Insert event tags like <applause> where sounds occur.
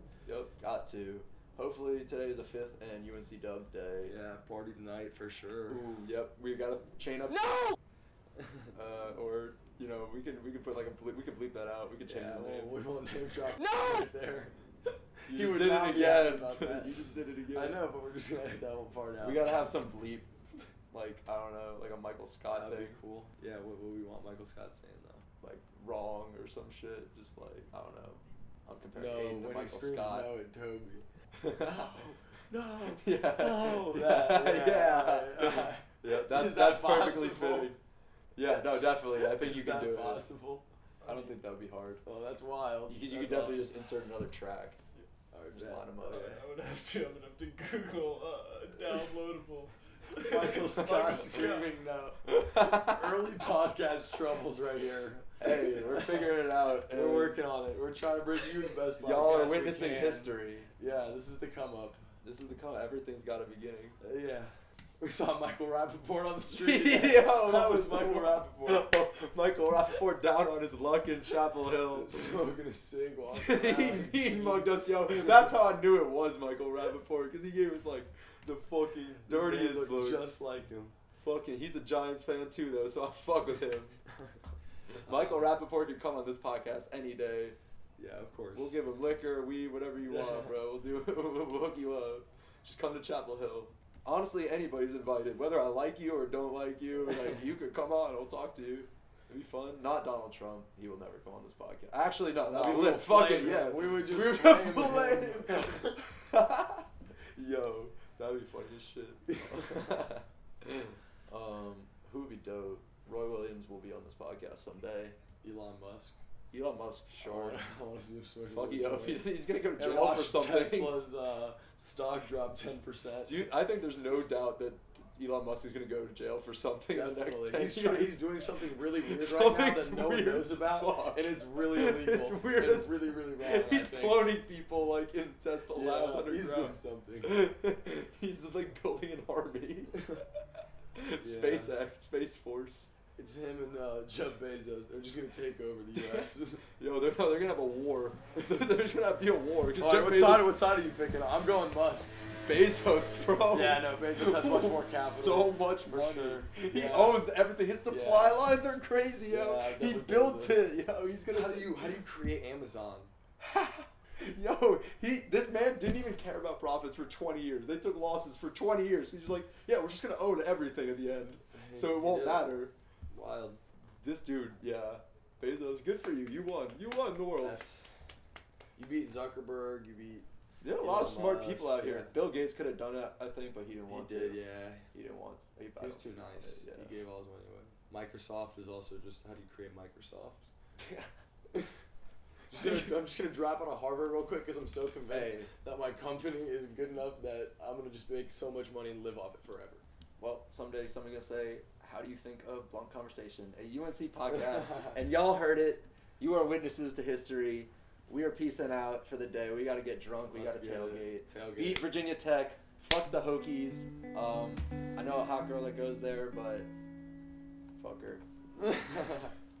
Yep, got to. Hopefully today is a fifth and UNC Dub day. Yeah, party tonight for sure. Ooh, yep. We gotta chain up. <laughs> No. Uh, or you know we can we can put like a ble- we can bleep that out. We can change yeah, his well, name. we <laughs> won't name drop No! right there. You <laughs> He just would did it not be again. <laughs> happy about that. You just did it again. I know, but we're just gonna edit that one part out. We gotta have some bleep, like I don't know, like a Michael Scott That'd be thing, cool. Yeah, what would we want Michael Scott saying though? like wrong or some shit. Just like I don't know. I'm comparing no, Aiden when to he Michael screams Scott. <laughs> no at Toby. no, no, yeah, no, <laughs> <laughs> yeah, that, yeah, yeah, yeah. Yeah, Is That's that that's perfectly possible? fitting. Yeah, no, definitely. I think Is you can that do it. possible? I don't think that would be hard. Well, that's wild. You could, you That's could definitely awesome. just insert another track. All right, just bet. line 'em up. Okay. I would have to. I would have to Google uh, downloadable. <laughs> Michael Scott Scott. screaming <laughs> no. Early podcast troubles right here. Hey, we're figuring it out. We're and working on it. We're trying to bring you the best <laughs> podcast. Y'all are we witnessing can. history. Yeah, this is the come up. This is the call. Everything's got a <laughs> beginning. Uh, yeah. We saw Michael <laughs> Rappaport on the street. Yo, <laughs> that was Michael Rappaport. <laughs> Michael Rappaport down on his luck in Chapel <laughs> Hill. Smoking a cig walking around. <laughs> he he Jeez. mugged us, yo. That's <laughs> how I knew it was Michael Rappaport because he gave us like the fucking This man dirtiest looked look. Just like him. Fucking, he's a Giants fan too, though, so I fuck with <laughs> him. Michael Rappaport could come on this podcast any day. Yeah, of course. We'll give him liquor, weed, whatever you Yeah. want, bro. We'll do. <laughs> we'll hook you up. Just come to Chapel Hill. Honestly, anybody's invited. Whether I like you or don't like you, like you could come on. I'll talk to you. It'd be fun. Not Donald Trump. He will never come on this podcast. Actually, no. That'd No, be we'll lit. Fuck it. flame him. Yeah, We would just We <laughs> flame flame him. him. <laughs> Yo, that'd be funny as <laughs> shit. um, who would be dope? Roy Williams will be on this podcast someday. Elon Musk. Elon Musk, sure. <laughs> I want to see him <laughs> smoking Fuck a you. joint. <laughs> He's gonna go to Oh, And jail for watch something. <laughs> Tesla's uh, stock drop ten percent. Do you, I think there's no doubt that Elon Musk is going to go to jail for something Definitely. the next 10 He's, try- years. he's doing something really weird right now Something's that no one weird knows as about, fuck. and it's really <laughs> illegal. It's weird and as- really, really wrong. I <laughs> He's think. cloning people like in Tesla Yeah, labs he's doing underground. something. <laughs> he's like building an <laughs> army. Space Act, Space Force. It's him and uh, Jeff Bezos. They're just gonna take over the <laughs> <laughs> U.S. Yo, they're, no, they're gonna have a war. <laughs> There's gonna be a war. 'cause All right, Jeff what Bezos- side? What side are you picking? up? I'm going Musk. Bezos, bro. Yeah, no, Bezos has much more capital. <laughs> So much For money. sure. He Yeah. owns everything. His supply Yeah. lines are crazy, yo. Yeah, he definitely built Bezos. it, yo. He's gonna. How do you how do you create Amazon? <laughs> Yo, he this man didn't even care about profits for 20 years. They took losses for 20 years. He's just like, yeah, we're just gonna own everything at the end, <laughs> so it won't Yeah. matter. Wild. This dude, yeah, Bezos, good for you. You won. You won the world. That's, you beat Zuckerberg. You beat. there are a lot Elon of smart Musk, people out here. yeah. Bill Gates could have done it, I think, but he didn't want He did, to. yeah. He didn't want. To. He, He was battled too nice. it, He gave all his money away. Microsoft is also just how do you create <laughs> Microsoft? Just gonna, I'm just gonna drop out of Harvard real quick because I'm so convinced Hey. that my company is good enough that I'm gonna just make so much money and live off it forever. <laughs> Well, someday someone's gonna say, "How do you think of blunt conversation?" A <laughs> UNC podcast, and y'all heard it. You are witnesses to history. We are peacing out for the day. We gotta get drunk. We Let's gotta get tailgate. it. Tailgate. Beat <laughs> Virginia Tech. Fuck the Hokies. Um, I know a hot girl that goes there, but fuck her.